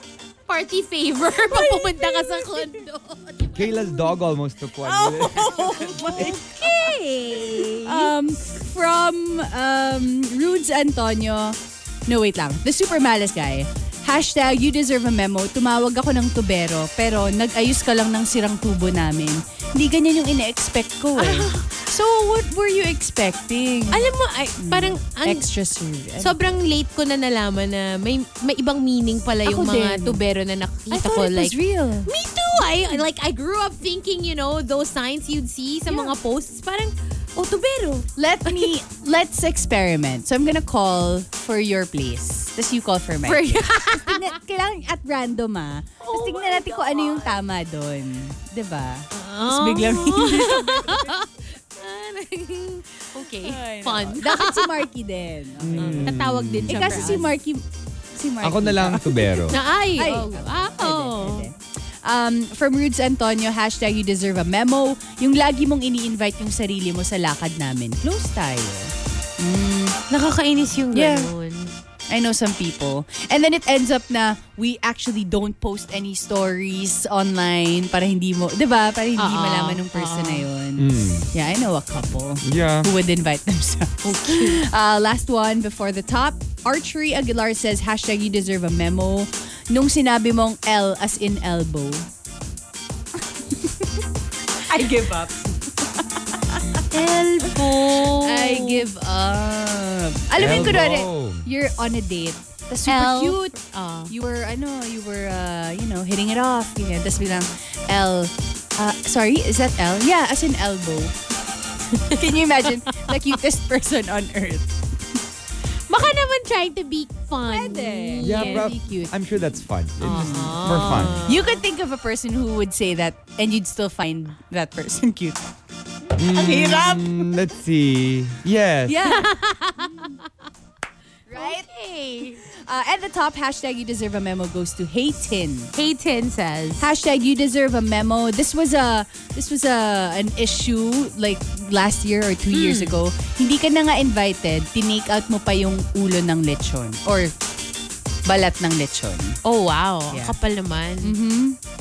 party favor. Papupunta ka sa condo. Kayla's dog almost took one. Oh. Okay. um, from um, Rudes Antonio. No, wait lang. The Super Malice guy. Hashtag, you deserve a memo. Tumawag ako ng tubero, pero nag-ayos ka lang ng sirang tubo namin. Hindi ganyan yung ine-expect ko eh. so, what were you expecting? Alam mo, ay, parang ang, Extra service. sobrang late ko na nalaman na may, may ibang meaning pala yung Ako mga din. tubero na nakikita I thought ko. it like, was real. Me too. I like I grew up thinking, you know, those signs you'd see sa mga posts, parang oh, tubero. Let me, let's experiment. So, I'm gonna call for your place. Tapos you call for mine. For Tingnan- kailangan at random ah. Tapos Oh tingnan my natin kung ano yung tama Diba? doon. 'Di ba? Tapos Oh. biglang okay, Ay, no. fun. Dapat si Marky din. Okay. Tatawag din Eh siya. kasi for si us. Marky, si Marky. Mm, Ako na lang tubero. Na ay. Ay, oh, wow. Pwede, pwede. Um, from Rudes Antonio, hashtag you deserve a memo. Yung lagi mong ini-invite yung sarili mo sa lakad namin. Close tayo. Nakakainis yung Yeah. ganun. I know some people. And then it ends up na we actually don't post any stories online para hindi mo, di ba? Para hindi Oo. malaman ng person na Ah. yun. Hmm. Yeah, I know a couple. Yeah. who would invite themselves. Uh, last one before the top. Archery Aguilar says, hashtag you deserve a memo. Nung sinabi mong L as in elbow. I give up. Elbo. I give up. Alam mo yung Elbow. kunwari, eh, you're on a date. Tapos super L. cute. Ah. You were, ano, you were, uh, you know, hitting it off. Ganyan. Tapos bilang, L. Uh, sorry, is that L? Yeah, as in elbow. Can you imagine the cutest person on earth? Baka naman trying to be fun. Yeah, Pwede. Yeah, bro. really cute. I'm sure that's fun. It's just for fun. You could think of a person who would say that and you'd still find that person cute. Ang hirap. Mm, let's see. Yes. Yeah. Right? Okay. Uh, at the top, hashtag you deserve a memo goes to Haytin. Hayden says. Hashtag you deserve a memo. This was a this was a an issue like last year or two years ago. Hindi ka na nga invited, tinake out mo pa yung ulo ng lechon or balat ng lechon. Oh, wow. Ang Yeah. Mm-hmm. Kapal naman.